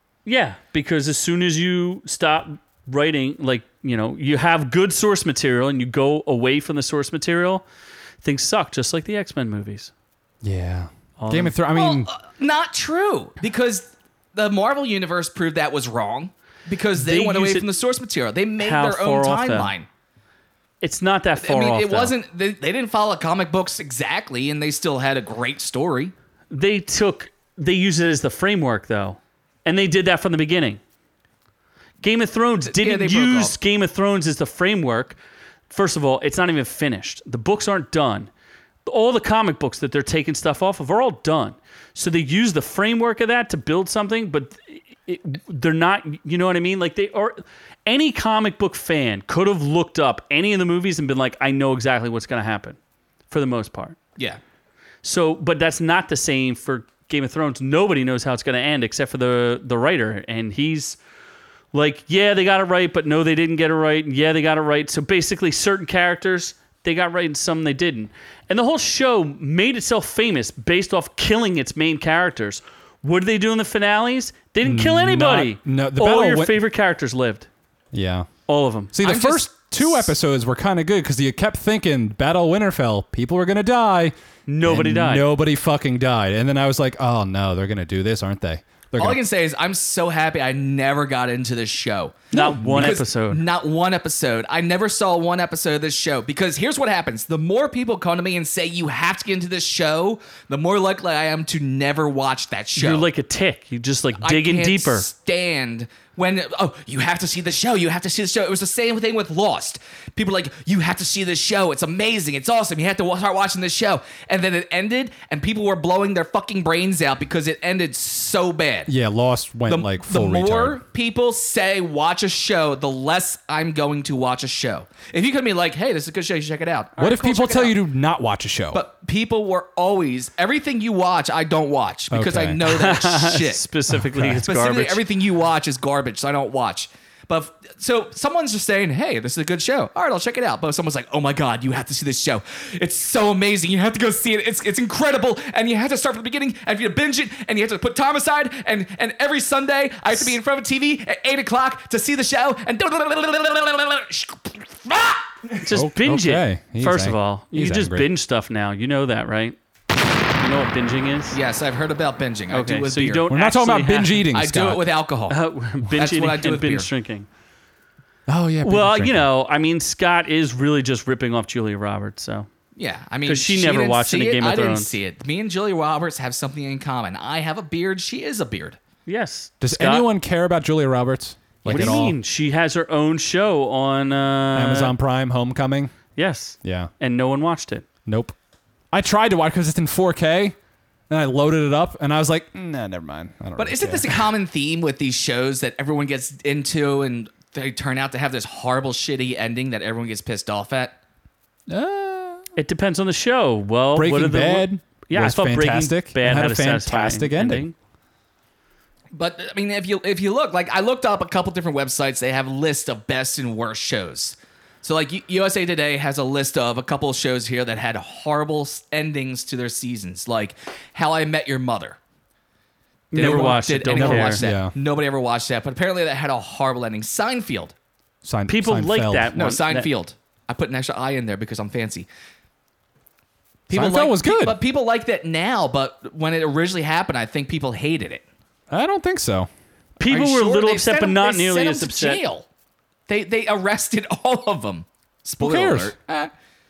Yeah, because as soon as you stop writing, like, you know, you have good source material and you go away from the source material, things suck, just like the X Men movies. Yeah. Game of Thrones. I mean, uh, not true because the Marvel universe proved that was wrong because they, They went away use it- from the source material. They made How their own far off, though? timeline. It's not that I far mean, off. it though. wasn't. They, they didn't follow comic books exactly, and they still had a great story. They took, they use it as the framework, though. And they did that from the beginning. Game of Thrones didn't they broke use off. Game of Thrones as the framework. First of all, it's not even finished. The books aren't done. All the comic books that they're taking stuff off of are all done. So they use the framework of that to build something, but it, they're not. You know what I mean? Like they are. Any comic book fan could have looked up any of the movies and been like, "I know exactly what's going to happen," for the most part. Yeah. So, but that's not the same for Game of Thrones. Nobody knows how it's going to end except for the the writer, and he's like, yeah, they got it right, but no, they didn't get it right. and Yeah, they got it right. So basically, certain characters they got right and some they didn't. And the whole show made itself famous based off killing its main characters. What did they do in the finales? They didn't kill anybody. no, the all battle your went- favorite characters lived. yeah. All of them. See, the I'm just- first two episodes were kind of good because you kept thinking Battle of Winterfell, people are gonna die. Nobody And died. Nobody fucking died. And then I was like, oh no, they're gonna do this, aren't they? They're All I gonna- can say is I'm so happy I never got into this show. Not one Because- episode. Not one episode. I never saw one episode of this show because here's what happens. The more people come to me and say you have to get into this show, the more likely I am to never watch that show. You're like a tick. You're just like I digging can't deeper. Stand when oh you have to see the show. You have to see the show. It was the same thing with Lost. People were like you have to see this show. It's amazing. It's awesome. You have to wa- start watching this show. And then it ended, and people were blowing their fucking brains out because it ended so bad. Yeah, Lost went The, like the full more retard. people say watch a show, the less I'm going to watch a show. If you come to me like, hey, this is a good show, you should check it out. All What right, if cool, people check it tell out. you to not watch a show? But people were always everything you watch, I don't watch because Okay. I know that it's shit. Specifically, it's Specifically, garbage. everything you watch is garbage, so I don't watch. But f- so someone's just saying, "Hey, this is a good show. All right, I'll check it out." But someone's like, "Oh my god, you have to see this show. It's so amazing. You have to go see it. It's it's incredible, and you have to start from the beginning, and you have to binge it, and you have to put time aside, and and every Sunday I have to be in front of a TV at eight o'clock to see the show." And just O- binge Oh, okay. it. He's First of ang- all, you he's just angry. binge stuff now. You know that, right? You know what binging is? yes, I've heard about binging. I do it Okay, with so you beer. don't. We're not talking about actually have- binge eating. I do Scott. it with alcohol. Uh, binge That's eating what I do and with binge beer. drinking. Oh yeah. binge Well, you drinking. know, I mean, Scott is really just ripping off Julia Roberts. So Yeah, I mean, 'Cause she never didn't watched see any it, Game of I didn't Thrones. see it. Me and Julia Roberts have something in common. I have a beard. She is a beard. yes. Does Scott- anyone care about Julia Roberts? Like What do at you all? mean? She has her own show on uh, Amazon Prime Homecoming. Yes. Yeah. And no one watched it. Nope. I tried to watch because it's in 4K, and I loaded it up, and I was like, Nah, never mind. I don't. But isn't this a common theme with these shows that everyone gets into and they turn out to have this horrible, shitty ending that everyone gets pissed off at? this uh, It depends on the show. Well, Breaking what are the, Bad? Yeah, was I thought fantastic. Breaking Bad and had, had a a satisfying fantastic ending. But I mean, if you if you look, like I looked up a couple different websites, they have lists of best and worst shows. So like U- USA Today has a list of a couple of shows here that had horrible s- endings to their seasons, like How I Met Your Mother. Did Never anyone- watched it, did don't anyone care. watch that? Yeah. Nobody ever watched that, but apparently that had a horrible ending. Seinfeld. Sein- People like Seinfeld. that. No, one. That- Seinfeld. I put an extra I in there because I'm fancy. People Seinfeld like- was good. but people like that now. But when it originally happened, I think people hated it. I don't think so. Are People you were a sure? little They upset, sent but him- not they nearly sent as him to upset. Jail. They they arrested all of them. Spoiler cares? alert. Eh.